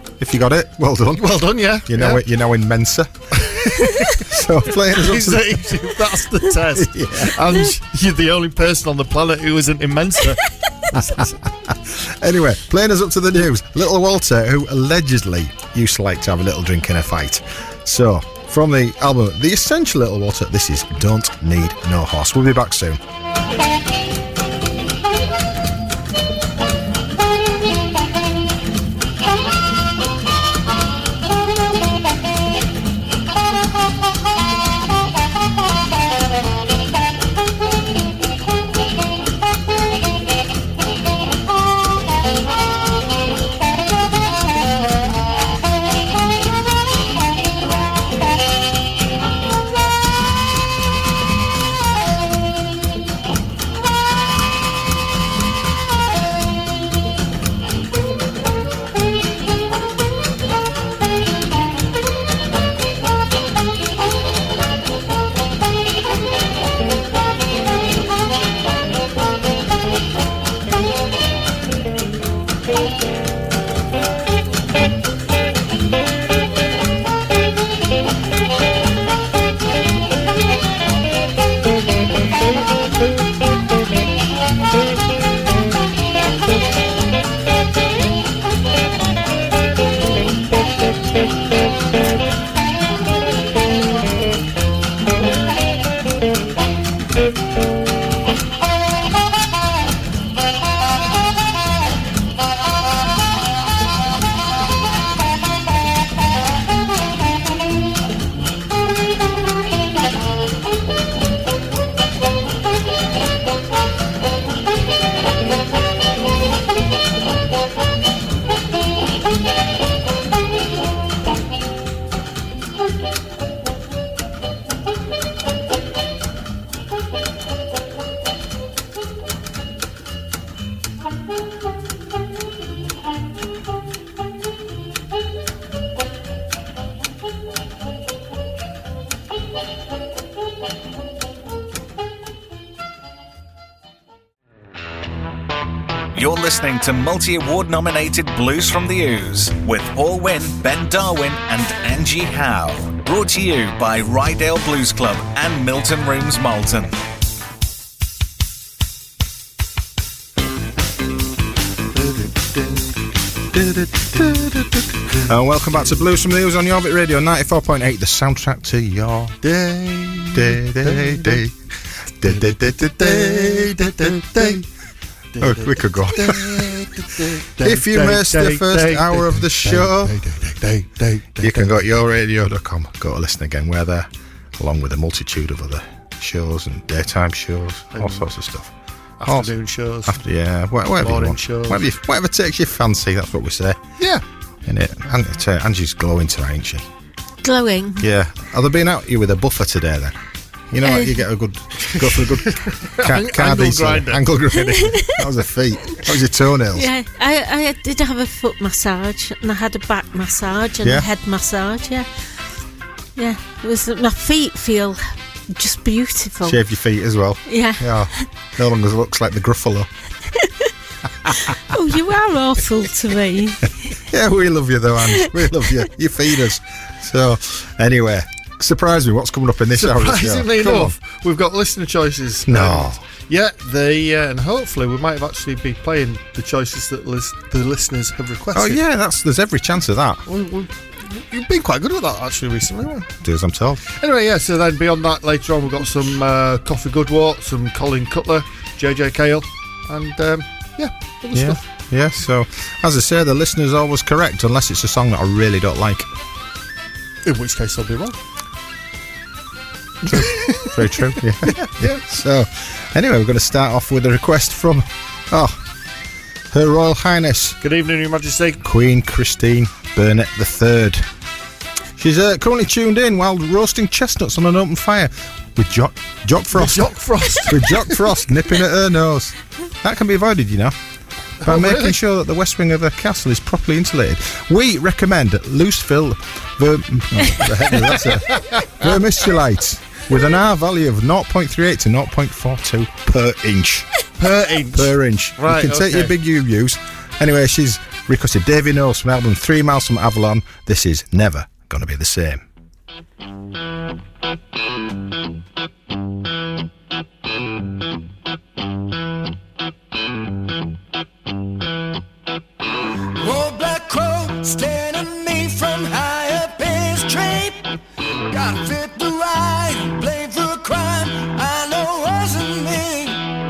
if you got it, well done. Well done, yeah. You know yeah. it. You're now in Mensa. so playing us up Is to the, that- That's the test. yeah. And you're the only person on the planet who isn't in Mensa. anyway, playing us up to the news. Little Walter, who allegedly used to like to have a little drink in a fight. So, from the album The Essential Little Walter, this is Don't Need No Horse. We'll be back soon. Listening to multi award nominated Blues from the Ouse with Paul Winn, Ben Darwin, and Angie Howe. Brought to you by Ryedale Blues Club and Milton Rooms Malton. And welcome back to Blues from the Hills on Jorvik Radio 94.8, the soundtrack to your day, day. Day, day, day, day, day, day, day, day. Oh, we could go. If you missed the first hour of the show, you can go to yourradio.com, go to listen again. We're there, along with a multitude of other shows and daytime shows, all sorts of stuff. Afternoon shows. After, yeah, wha- whatever you want. shows. Whatever, you, whatever takes your fancy, that's what we say. Yeah. In it, and it's, uh, Angie's glowing tonight, ain't she? Glowing. Yeah. Are they being out you with a buffer today then? You know, Uh, like you get a good, go for a good ca- Angle cardi sort grinder. Angle grinding. that was a feat. That was your toenails. Yeah, I, I did have a foot massage and I had a back massage and Yeah. a head massage. Yeah, yeah. It was my feet feel just beautiful. Shave your feet as well. Yeah. Yeah. No longer looks like the Gruffalo. Oh, you are awful to me. Yeah, we love you though, Ange. We love you. You feed us. So, anyway, surprise me. What's coming up in this hour of the show? Surprisingly enough, we've got listener choices. No. Yeah, they uh, and hopefully we might have actually be playing the choices that lis- the listeners have requested. Oh yeah, that's there's every chance of that. We, we, you've been quite good at that actually recently. haven't you? Do as I'm told. Anyway, yeah. So then beyond that, later on we've got some uh, Coffee Goodwart, some Colin Cutler, JJ Cale, and um, yeah, other Yeah. stuff. Yeah. So, as I say, the listener's always correct unless it's a song that I really don't like. In which case I'll be wrong. Very true. Yeah. Yeah. So, anyway, we're going to start off with a request from, oh, Her Royal Highness Good evening, Your Majesty. Queen Christine Burnett III. She's uh, currently tuned in while roasting chestnuts on an open fire with Jock, Jock Frost. Jock Frost. with Jock Frost nipping at her nose. That can be avoided, you know, by Oh, making really? sure that the west wing of her castle is properly insulated. We recommend loose fill ver- that's it. Vermiculite with an R value of 0.38 to 0.42 per inch. Per inch. Per inch. Right, you can take your okay. big UUs. Anyway, she's requested Davy Knowles from the album Three Miles from Avalon. This is never gonna be the same. Old black crow staring at me from high up his tree. Got fit blame for crime I know wasn't me.